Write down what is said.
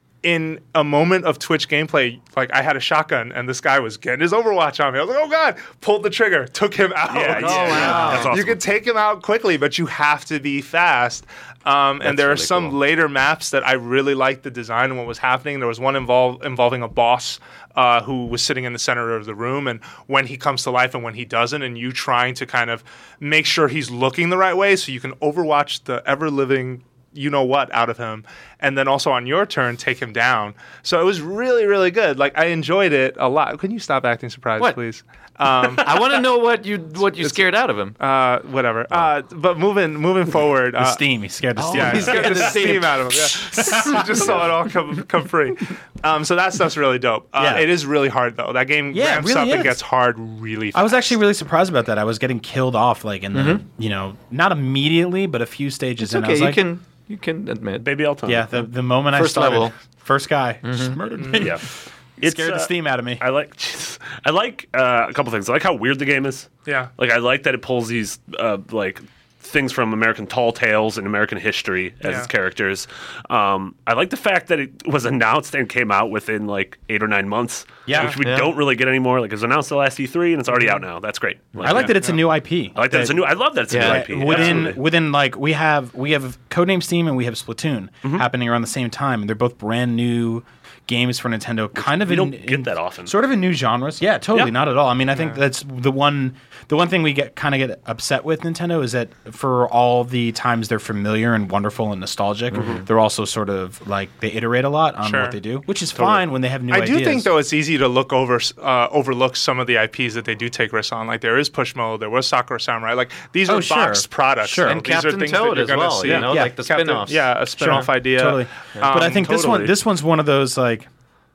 in a moment of Twitch gameplay, like I had a shotgun and this guy was getting his Overwatch on me. I was like, oh god, pulled the trigger, took him out. Yeah, yeah, yeah. That's awesome. You can take him out quickly, but you have to be fast. Um, and there are some cool. later maps that I really liked the design and what was happening. There was one involve, involving a boss uh, who was sitting in the center of the room, and when he comes to life and when he doesn't, and you trying to kind of make sure he's looking the right way so you can overwatch the ever living you know what out of him and then also on your turn take him down so it was really really good like i enjoyed it a lot can you stop acting surprised What? please um, I want to know what you what you scared out of him. uh, whatever uh, but moving moving forward The uh, steam. He scared the steam. yeah, out he's of the steam out of him. Yeah. just saw it all come come free. Um, so that stuff's really dope. Uh, Yeah. It is really hard though. That game Yeah, ramps really up and gets hard really fast. I was actually really surprised about that. I was getting killed off like in the Mm-hmm. you know not immediately, but a few stages. It's in. I okay, was you like, can you can admit. Baby Elton. yeah. The the moment First I started, level. first guy just murdered me. Yeah. It scared uh, the steam out of me. I like, I like uh, a couple things. I like how weird the game is. Yeah. Like I like that it pulls these uh, like things from American Tall Tales and American history as Yeah. its characters. Um, I like the fact that it was announced and came out within like eight or nine months. Yeah. which we Yeah. don't really get anymore. Like it was announced the last E3 and it's already out now. That's great. I like that it's a new IP. I like that it's a new. I love that it's a new IP. within Absolutely. within like we have we have Codename Steam and we have Splatoon Mm-hmm. happening around the same time, and they're both brand new games for Nintendo. Kind of we in, don't get in- that often. Sort of in new genres. Yeah, totally. Yeah. Not at all. I mean, I think that's the one the one thing we get kind of get upset with Nintendo is that for all the times they're familiar and wonderful and nostalgic, they're also sort of like they iterate a lot on Mm-hmm. Sure. what they do, which is fine when they have new ideas. I ideas. do think though it's easy to look over, uh, overlook some of the IPs that they do take risks on. Like there is Pushmo, there was Sakura Samurai. Like these Oh, are sure. boxed products. Sure. And these are Captain things that Toad you're as gonna well, see. you know, Yeah. like the Captain- spin-offs. Yeah, a Sure. spin-off idea. Totally. but I Um, think this one this one's one of those like